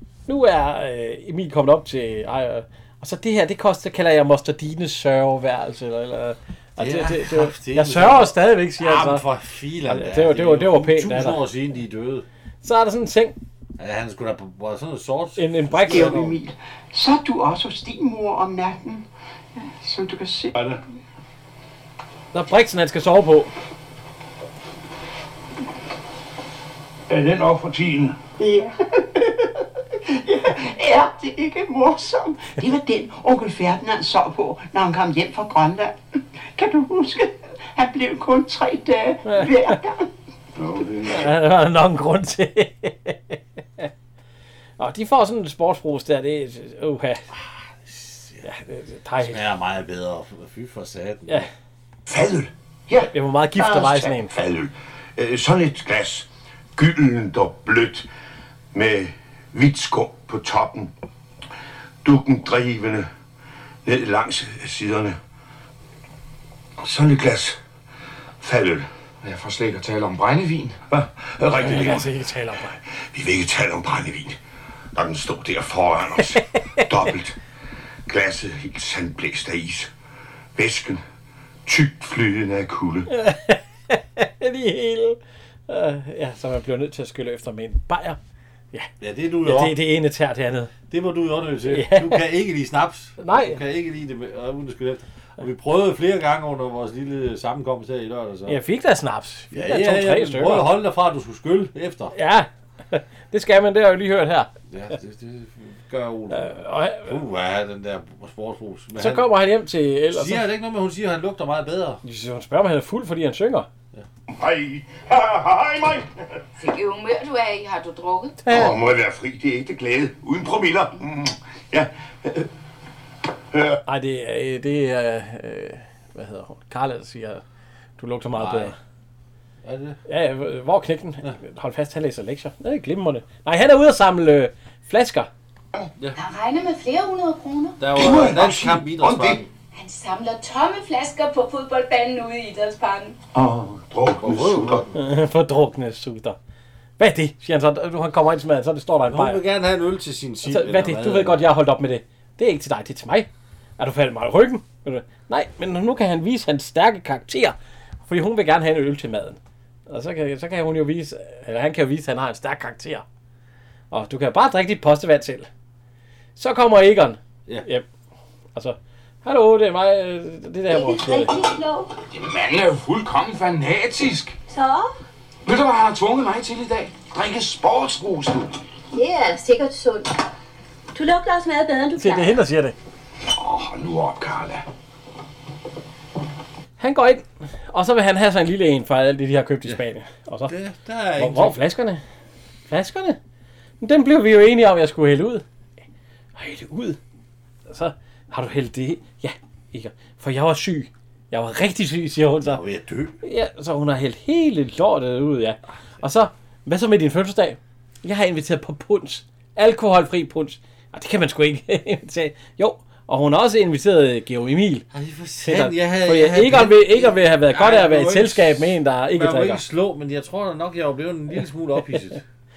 nu er øh, Emil kommet op til ej, øh, og så det her, det koster, kalder jeg Moster Dines sørgeværelse, eller, eller og det, Det er det, det, kraftedeme jeg sørger stadigvæk, siger Jamen jeg så. for filan. altså- Ja, det var- da. det var- er det var jo pænt af Tusind dig. år siden, de er døde. Så er der sådan en seng, Ja, han skulle da på på sådan noget sort. en, øh, en bræk. Georg Emil, så er du også hos din mor om natten. Ja, som du kan se. Der er briksen, han skal sove på. Er den op for tiden? Ja. er det ikke morsomt? Det var den, onkel Ferdinand sov på, når han kom hjem fra Grønland. Kan du huske? Han blev kun tre dage hver gang. Ja, det var der nok en grund til. Og de får sådan en sportsbrus der, det er... Uha. Ja, det, det, dejligt. smager meget bedre. Fy for satan. Ja. Fadøl. Ja. Jeg var meget gift, der var i sådan en. Fadøl. Øh, sådan et glas. Gyldent og blødt. Med hvidt skum på toppen. Dukken drivende. Ned langs siderne. Sådan et glas. Fadøl. Jeg får slet ikke at tale om brændevin. Hva? Rigtig Jeg kan lækkert. altså ikke tale om det. Vi vil ikke tale om brændevin. Når den stod der foran os. Dobbelt. Glasset helt sandblæst af is. Væsken. Tykt flydende af kulde. Det er hele... Uh, ja, så man bliver nødt til at skylle efter med en bajer. Ja, det er du jo. Ja, det, det ene tær det andet. Det må du jo nødt til. Ja. Du kan ikke lide snaps. Nej. Du kan ikke lide det, med- øh, uden at skylle efter. Og vi prøvede flere gange under vores lille sammenkomst her i lørdag. Så. Jeg fik da snaps. Fik ja, da ja, ja, to-tre men prøv at stykker. holde dig fra, at du skulle skylle efter. Ja, det skal man, det har jeg jo lige hørt her. Ja, det, det gør Ole. Og øh, Uh, ja, den der sportsbrus. Men så kommer han hjem til El, og han, så siger han ikke noget med, at hun siger, at han lugter meget bedre. så hun spørger, om han er fuld, fordi han synger. Hej. Hej mig. Sikke humør du er i, har du drukket? Åh, må jeg være fri. Det er ægte glæde. Uden promiller. Mm. Ja. Nej, det er, øh, det er øh, hvad hedder hun? Carla, der siger, du lugter meget Nej. bedre. Er det det? Ja, ja, hvor er knægten? Hold fast, han læser lektier. Det er glimrende. Nej, han er ude at samle øh, flasker. Han regner med flere hundrede kroner. Der Det må var jeg en nok dansk sige. kamp i idrætsparken. Han samler tomme flasker på fodboldbanen ude i idrætsparken. Åh, drukne sutter. Fordrukne sutter. Hvad er det, siger han så. Du- Han kommer ind til maden, så det står der en Hun bajer. vil gerne have en øl til sin sild. Så, Altså, hvad er det? Du ved godt, jeg har holdt op med det. Det er ikke til dig, det er til mig. Er du faldet mig i ryggen? Ved du? Nej, men nu kan han vise hans stærke karakter, fordi hun vil gerne have en øl til maden. Og så kan, så kan hun jo vise, eller han kan jo vise, at han har en stærk karakter. Og du kan bare drikke dit postevand selv. Så kommer Egon Ja. hjem. Og så, hallo, det er mig, øh, det er der, hvor Det er rigtig klogt. Manden er jo fuldkommen fanatisk. Så? Ved du, hvad han har tvunget mig til i dag? Drikke sportsbrus nu. Det er sikkert sundt. Du lugter også meget bedre, end du siger det er plejer. hende, der siger det. Åh, hold nu op, Carla. Han går ind, og så vil han have sig en lille en for alt det, de har købt i Spanien. Og så, Det, der er Hvor, ikke hvor er flaskerne? Flaskerne? Men den blev vi jo enige om, jeg skulle hælde ud. Hælde ud? Og så har du hældt det i? Ja, ikke. For jeg var syg. Jeg var rigtig syg, siger hun Jeg er så. ved at dø. Ja, så hun har hældt hele lortet ud, ja. Og så, hvad så med din fødselsdag? Jeg har inviteret på punds. Alkoholfri punds. Og det kan man sgu ikke invitere. Jo, og hun har også inviteret øh, Georg Emil. Ej, for Til satan. dig. Jeg havde, Fordi jeg havde Egon vil, Egon vil have været Nej, godt af man at være i må et ikke- selskab med en, der ikke Man må drikker. ikke slå, men jeg tror da nok, jeg er blevet en lille smule ophidset.